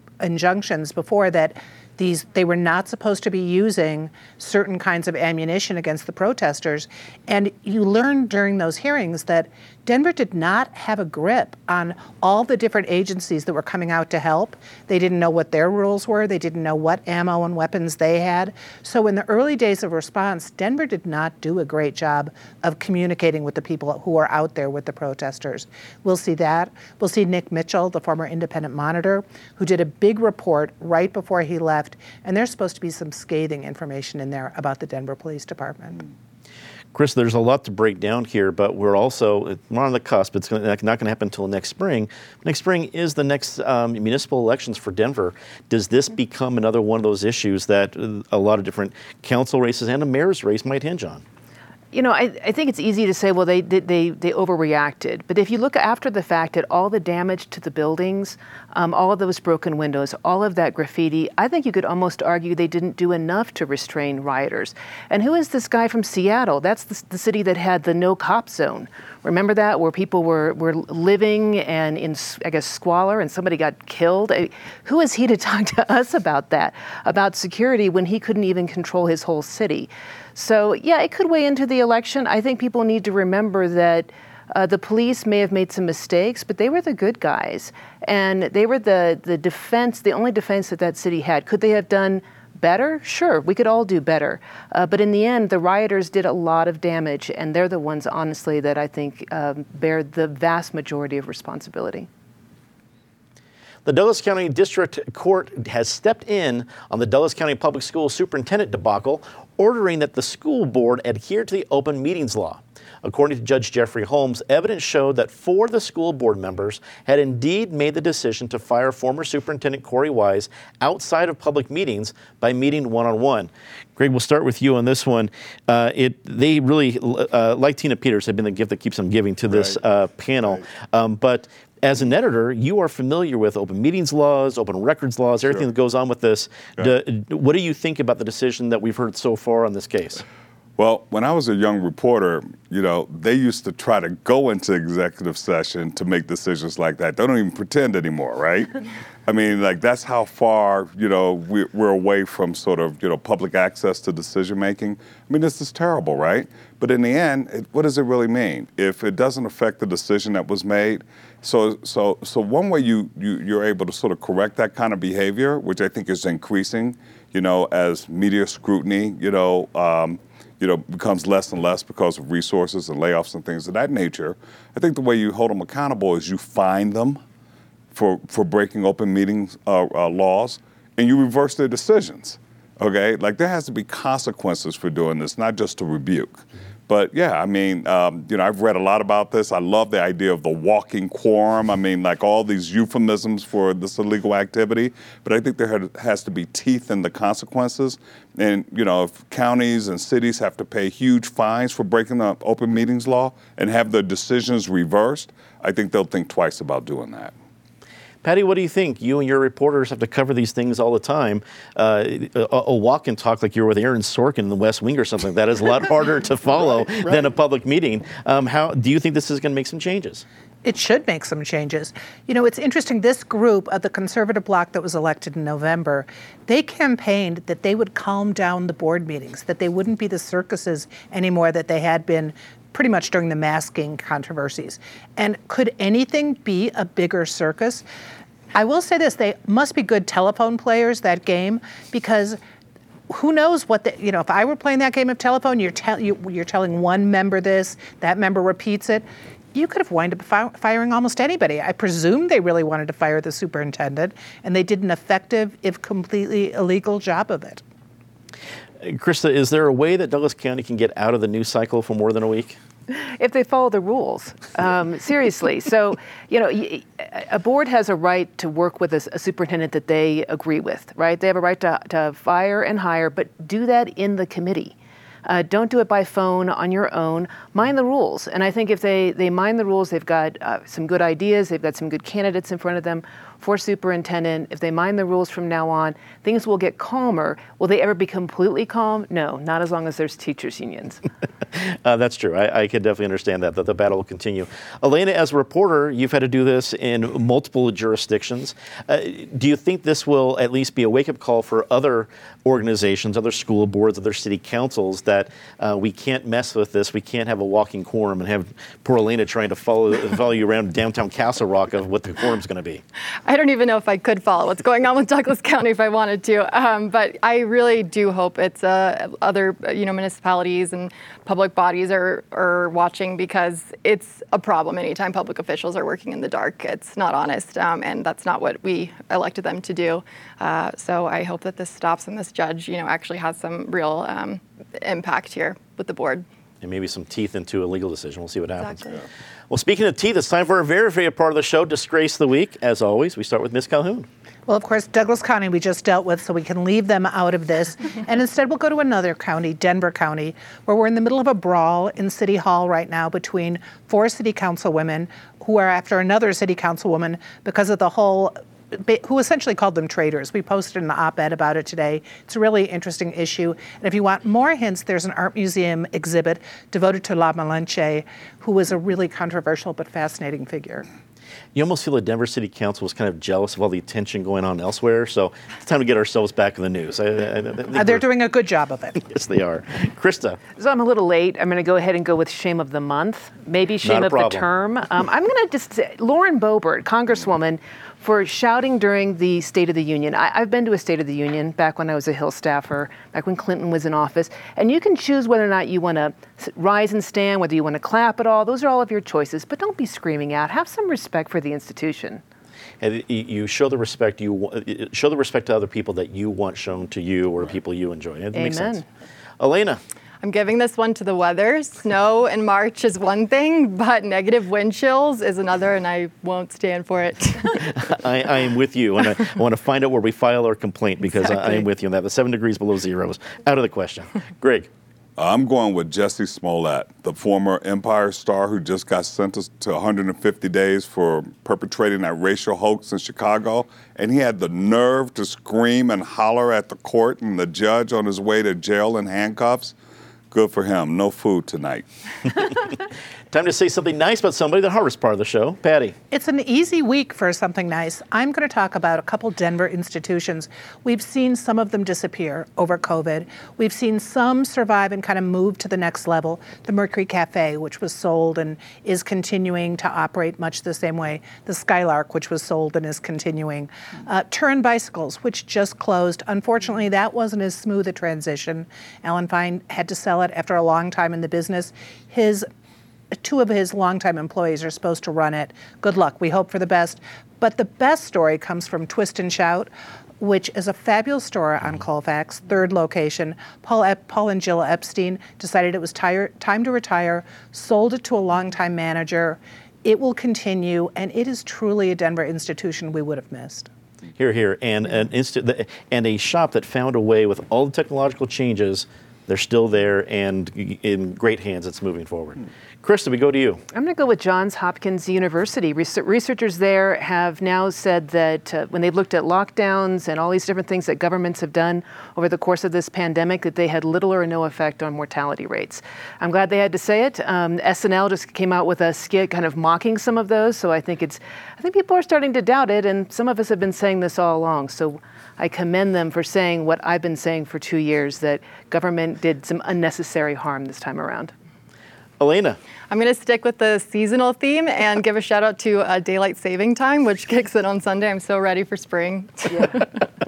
injunctions before that these they were not supposed to be using certain kinds of ammunition against the protesters and you learn during those hearings that Denver did not have a grip on all the different agencies that were coming out to help. They didn't know what their rules were. They didn't know what ammo and weapons they had. So, in the early days of response, Denver did not do a great job of communicating with the people who are out there with the protesters. We'll see that. We'll see Nick Mitchell, the former independent monitor, who did a big report right before he left. And there's supposed to be some scathing information in there about the Denver Police Department. Chris, there's a lot to break down here, but we're also we're on the cusp. It's not going to happen until next spring. Next spring is the next um, municipal elections for Denver. Does this become another one of those issues that a lot of different council races and a mayor's race might hinge on? You know, I, I, think it's easy to say, well, they, they, they overreacted. But if you look after the fact at all the damage to the buildings, um, all of those broken windows, all of that graffiti, I think you could almost argue they didn't do enough to restrain rioters. And who is this guy from Seattle? That's the, the city that had the no cop zone. Remember that, where people were, were living and in, I guess, squalor and somebody got killed? I, who is he to talk to us about that, about security, when he couldn't even control his whole city? So, yeah, it could weigh into the election. I think people need to remember that uh, the police may have made some mistakes, but they were the good guys. And they were the, the defense, the only defense that that city had. Could they have done better? Sure, we could all do better. Uh, but in the end, the rioters did a lot of damage, and they're the ones, honestly, that I think um, bear the vast majority of responsibility. The Douglas County District Court has stepped in on the Douglas County Public School superintendent debacle, ordering that the school board adhere to the open meetings law. According to Judge Jeffrey Holmes, evidence showed that four of the school board members had indeed made the decision to fire former Superintendent Corey Wise outside of public meetings by meeting one on one. Greg, we'll start with you on this one. Uh, it they really, uh, like Tina Peters, have been the gift that keeps on giving to this right. uh, panel. Right. Um, but as an editor, you are familiar with open meetings laws, open records laws, everything sure. that goes on with this. Yeah. Do, what do you think about the decision that we've heard so far on this case? Well, when I was a young reporter, you know, they used to try to go into executive session to make decisions like that. They don't even pretend anymore, right? I mean, like that's how far, you know, we, are away from sort of, you know, public access to decision making. I mean, this is terrible, right? But in the end, it, what does it really mean? If it doesn't affect the decision that was made, so, so, so one way you, you, you're able to sort of correct that kind of behavior, which I think is increasing, you know, as media scrutiny, you know, um, you know, becomes less and less because of resources and layoffs and things of that nature. I think the way you hold them accountable is you find them for, for breaking open meetings uh, uh, laws and you reverse their decisions. Okay? Like there has to be consequences for doing this, not just a rebuke. But yeah, I mean, um, you know, I've read a lot about this. I love the idea of the walking quorum. I mean, like all these euphemisms for this illegal activity. But I think there has to be teeth in the consequences. And, you know, if counties and cities have to pay huge fines for breaking the open meetings law and have their decisions reversed, I think they'll think twice about doing that. Patty, what do you think? You and your reporters have to cover these things all the time. Uh, a, a, walk and talk like you're with Aaron Sorkin in the West Wing or something that is a lot harder to follow right, right. than a public meeting. Um, how do you think this is going to make some changes? it should make some changes. You know, it's interesting. This group of the conservative bloc that was elected in November, they campaigned that they would calm down the board meetings, that they wouldn't be the circuses anymore that they had been pretty much during the masking controversies. And could anything be a bigger circus? I will say this: they must be good telephone players that game because who knows what the, you know if i were playing that game of telephone you're, tell, you, you're telling one member this that member repeats it you could have wound up fi- firing almost anybody. I presume they really wanted to fire the superintendent, and they did an effective, if completely illegal, job of it. Krista, is there a way that Douglas County can get out of the news cycle for more than a week? if they follow the rules. Um, seriously. So, you know, a board has a right to work with a, a, superintendent that they agree with, right? They have a right to, to fire and hire, but do that in the committee. Uh, don't do it by phone on your own. Mind the rules. And I think if they, they mind the rules, they've got uh, some good ideas, they've got some good candidates in front of them for superintendent. If they mind the rules from now on, things will get calmer. Will they ever be completely calm? No, not as long as there's teachers' unions. uh, that's true. I, I, can definitely understand that, that the battle will continue. Alayna, as a reporter, you've had to do this in multiple jurisdictions. Uh, do you think this will at least be a wake up call for other organizations, other school boards, other city councils that uh, we can't mess with this? We can't have a walking quorum and have poor Alayna trying to follow, follow you around downtown Castle Rock of what the quorum's going to be. I don't even know if I could follow what's going on with Douglas County if I wanted to. Um, but I really do hope it's uh, other you know municipalities and public bodies are are watching because it's a problem anytime public officials are working in the dark. It's not honest, um, and that's not what we elected them to do. Uh, so I hope that this stops and this judge you know actually has some real um, impact here with the board and maybe some teeth into a legal decision. We'll see what happens. Exactly. Well, speaking of teeth, it's time for our very favorite part of the show, Disgrace the Week. As always, we start with Miss Calhoun. Well, of course, Douglas County we just dealt with, so we can leave them out of this. and instead, we'll go to another county, Denver County, where we're in the middle of a brawl in City Hall right now between four city council women who are after another city councilwoman because of the whole who essentially called them traitors. We posted an op ed about it today. It's a really interesting issue. And if you want more hints, there's an art museum exhibit devoted to La Malinche, who was a really controversial but fascinating figure. You almost feel the Denver City Council was kind of jealous of all the attention going on elsewhere. So it's time to get ourselves back in the news. I, I, I, uh, they're doing a good job of it. yes, they are. Krista. So I'm a little late. I'm going to go ahead and go with shame of the month, maybe shame of problem. the term. Um, I'm going to just say Lauren Boebert, Congresswoman for shouting during the State of the Union. I, have been to a State of the Union back when I was a Hill staffer, back when Clinton was in office, and you can choose whether or not you want to rise and stand, whether you want to clap at all. Those are all of your choices, but don't be screaming out. Have some respect for the institution. And you show the respect you show the respect to other people that you want shown to you or people you enjoy. It Amen. makes sense. Alayna. I'm giving this one to the weather. Snow in March is one thing, but negative wind chills is another, and I won't stand for it. I, I, am with you, and I, I, want to find out where we file our complaint because exactly. I, I, am with you on that. The seven degrees below zero is out of the question. Greg. I'm going with Jussie Smollett, the former Empire star who just got sentenced to 150 days for perpetrating that racial hoax in Chicago. And he had the nerve to scream and holler at the court and the judge on his way to jail in handcuffs. Good for him. No food tonight. Time to say something nice about somebody, the hardest part of the show. Patty. It's an easy week for something nice. I'm going to talk about a couple Denver institutions. We've seen some of them disappear over COVID. We've seen some survive and kind of move to the next level. The Mercury Cafe, which was sold and is continuing to operate much the same way. The Skylark, which was sold and is continuing. Uh, Turin Bicycles, which just closed. Unfortunately, that wasn't as smooth a transition. Alan Fine had to sell it after a long time in the business. His two of his longtime employees are supposed to run it. Good luck. We hope for the best. But the best story comes from Twist and Shout, which is a fabulous store on Colfax, third location. Paul, Ep- Paul and Jill Epstein decided it was tire- time to retire, sold it to a longtime manager. It will continue, and it is truly a Denver institution we would have missed. Here, here, and an and a shop that found a way with all the technological changes they're still there and in great hands. It's moving forward. Krista, we go to you. I'm going to go with Johns Hopkins University. Researchers there have now said that uh, when they've looked at lockdowns and all these different things that governments have done over the course of this pandemic, that they had little or no effect on mortality rates. I'm glad they had to say it. Um, SNL just came out with a skit kind of mocking some of those, so I think it's, I think people are starting to doubt it, and some of us have been saying this all along. So I commend them for saying what I've been saying for two years that government did some unnecessary harm this time around. Alayna. I'm going to stick with the seasonal theme and give a shout out to uh, daylight saving time, which kicks in on Sunday. I'm so ready for spring. Yeah.